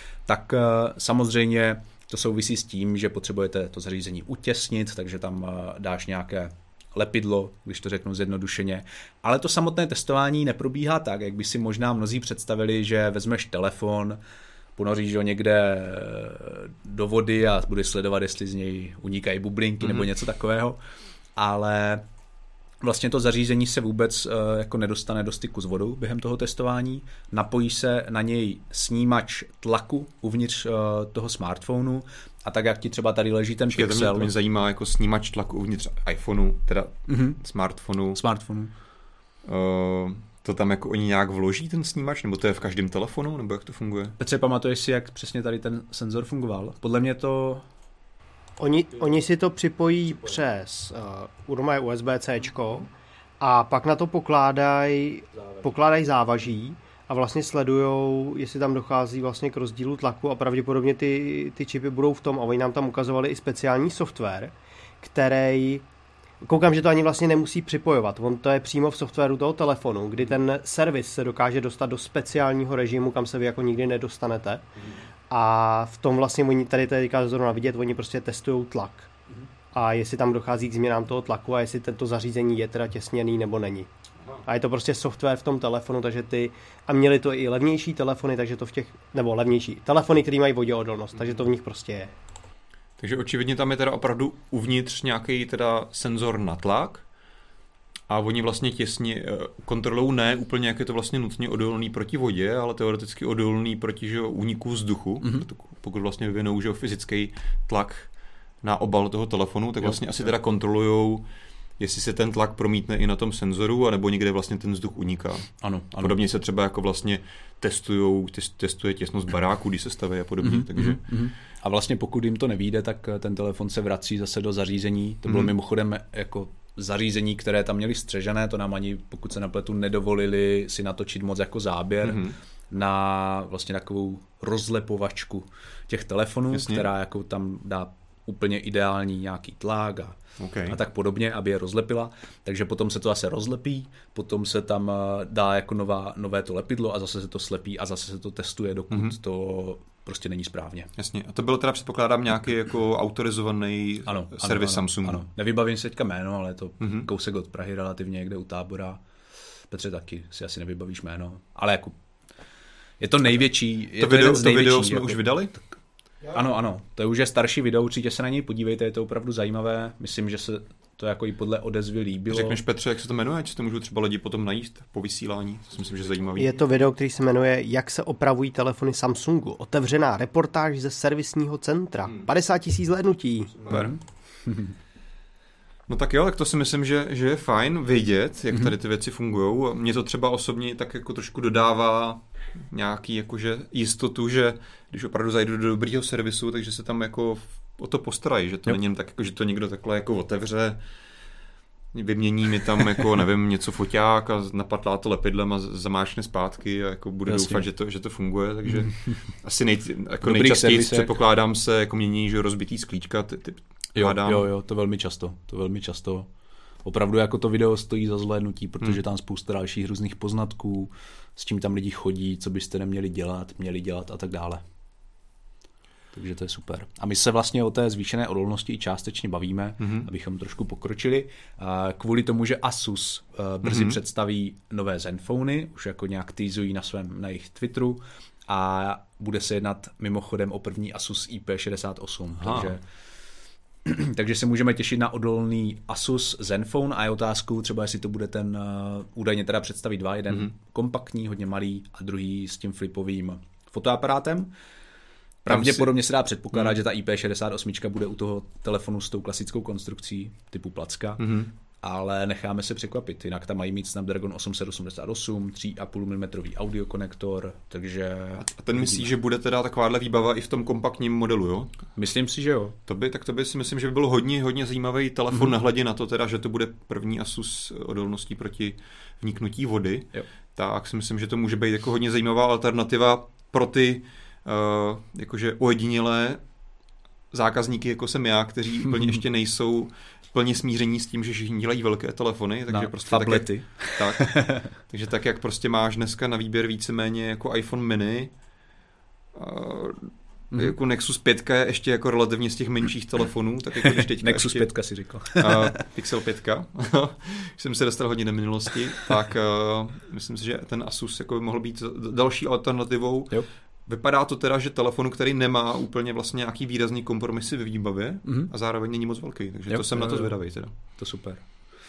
tak eh, samozřejmě to souvisí s tím, že potřebujete to zařízení utěsnit, takže tam eh, dáš nějaké lepidlo, když to řeknu zjednodušeně. Ale to samotné testování neprobíhá tak, jak by si možná mnozí představili, že vezmeš telefon, ponoříš ho někde eh, do vody a budeš sledovat, jestli z něj unikají bublinky mm-hmm. nebo něco takového. Ale vlastně to zařízení se vůbec eh, jako nedostane do styku s vodou během toho testování. Napojí se na něj snímač tlaku uvnitř eh, toho smartphonu a tak, jak ti třeba tady leží ten Počkej, mě, pixel to mě zajímá jako snímač tlaku uvnitř iPhoneu, teda Mhm. smartphonu. smartphonu. Uh, to tam jako oni nějak vloží ten snímač, nebo to je v každém telefonu, nebo jak to funguje? Petře, pamatuješ si, jak přesně tady ten senzor fungoval? Podle mě to... Oni, oni si to připojí přes uh, normálně USB-C a pak na to pokládají pokládaj závaží a vlastně sledujou, jestli tam dochází vlastně k rozdílu tlaku a pravděpodobně ty, ty čipy budou v tom a oni nám tam ukazovali i speciální software, který Koukám, že to ani vlastně nemusí připojovat. On to je přímo v softwaru toho telefonu, kdy ten servis se dokáže dostat do speciálního režimu, kam se vy jako nikdy nedostanete. A v tom vlastně oni tady teďka zrovna vidět, oni prostě testují tlak. A jestli tam dochází k změnám toho tlaku a jestli tento zařízení je teda těsněný nebo není. A je to prostě software v tom telefonu, takže ty, a měli to i levnější telefony, takže to v těch, nebo levnější, telefony, které mají voděodolnost, takže to v nich prostě je. Takže očividně tam je teda opravdu uvnitř nějaký teda senzor na tlak a oni vlastně těsně eh, kontrolují ne úplně, jak je to vlastně nutně odolný proti vodě, ale teoreticky odolný proti že, jo, úniku vzduchu, Mhm. mm-hmm. pokud vlastně vyvinou že, jo, fyzický tlak na obal toho telefonu, tak Jo, vlastně asi jo. teda kontrolují, jestli se ten tlak promítne i na tom senzoru, anebo někde vlastně ten vzduch uniká. Ano, ano. Podobně se třeba jako vlastně testujou, tes- testuje těsnost baráku, když se staví a podobně, Mhm, mm-hmm. takže mhm. A vlastně pokud jim to nevíde, tak eh, ten telefon se vrací zase do zařízení. To bylo Mhm. mimochodem jako zařízení, které tam měli střežené, to nám ani, pokud se napletu, nedovolili si natočit moc jako záběr Mhm. na vlastně takovou rozlepovačku těch telefonů, Jasně. která jako tam dá úplně ideální nějaký tlak a, Okay. a tak podobně, aby je rozlepila. Takže potom se to zase rozlepí, potom se tam eh, dá jako nová, nové to lepidlo a zase se to slepí a zase se to testuje, dokud Mhm. mm-hmm. to prostě není správně. Jasně. A to byl teda, předpokládám, nějaký jako autorizovaný Ano, servis ano, Samsungu. Ano. Nevybavím si teďka jméno, ale je to Mhm. mm-hmm. kousek od Prahy relativně někde u tábora. Petře taky si asi nevybavíš jméno, ale jako je to největší. Je To, to, jeden video, z to video jsme jako, už vydali? Ano, ano, to je už je starší video, určitě se na něj podívejte, je to opravdu zajímavé. Myslím, že se to jako i podle odezvy líbilo. Řekneš Petře, jak se to jmenuje, či to můžou třeba lidi potom najít po vysílání? To si myslím, že je zajímavý. Je to video, který se jmenuje Jak se opravují telefony Samsungu. Otevřená reportáž ze servisního centra. 50 tisíc zhlédnutí. Super. No tak jo, tak to si myslím, že, že je fajn vědět, jak tady ty věci fungují. Mně to třeba osobně tak jako trošku dodává nějaký jakože jistotu, že když opravdu zajdu do dobrýho servisu, takže se tam jako o to postarají, že to Jo. není tak, jako, že to někdo takhle jako otevře, vymění mi tam jako, nevím, něco foťák a napatlá to lepidlem a zamáčne zpátky a jako bude Jasně. doufat, že to, že to funguje, takže asi nej, jako nejčastěji předpokládám se jako mění, že rozbitý sklíčka, ty, ty, Jo, hádám. jo, jo, to velmi často, to velmi často. Opravdu jako to video stojí za zhlédnutí, protože Hmm. tam spousta dalších různých poznatků, s čím tam lidi chodí, co byste neměli dělat, měli dělat a tak dále. Takže to je super. A my se vlastně o té zvýšené odolnosti i částečně bavíme, Mhm. mm-hmm. abychom trošku pokročili. Kvůli tomu, že Asus eh, brzy Mhm. mm-hmm. představí nové Zenfony, už jako nějak týzují na svém na jejich Twitteru a bude se jednat mimochodem o první Asus IP68, Aha. takže takže se můžeme těšit na odolný Asus Zenfone a je otázkou třeba, jestli to bude ten, uh, údajně teda představí dva, jeden Mhm. mm-hmm. kompaktní, hodně malý a druhý s tím flipovým fotoaparátem. Pravděpodobně se dá předpokládat, Mhm. že ta IP68 bude u toho telefonu s tou klasickou konstrukcí typu placka, Mhm. Ale necháme se překvapit. Jinak tam mají mít Snapdragon 888, 3,5 mm audio konektor, takže A ten myslí, že bude teda takováhle výbava i v tom kompaktním modelu, jo? myslím si, že jo. To by, tak to by si myslím, že by byl hodně, hodně zajímavý telefon mm-hmm. nehledě na to teda, že to bude první Asus odolností proti vniknutí vody. Jo. Tak si myslím, že to může být jako hodně zajímavá alternativa pro ty uh, jakože ojedinělé zákazníky, jako jsem já, kteří úplně ještě nejsou plně smíření s tím, že všichni dělají velké telefony, takže Na prostě tablety. Tak, jak, tak, takže tak, jak prostě máš dneska na výběr víceméně jako iPhone mini, Mhm. jako Nexus 5 je ještě jako relativně z těch menších telefonů, tak jako když teďka Nexus ještě, 5 si říkal. uh, Pixel 5, když jsem se dostal hodně do minulosti, tak uh, myslím si, že ten Asus jako by mohl být další alternativou. Jo. Vypadá to teda, že telefonu, který nemá úplně vlastně nějaký výrazný kompromisy ve výbavě Mhm. a zároveň není moc velký, takže Jo, to jsem jo, na to zvědavý teda. To super.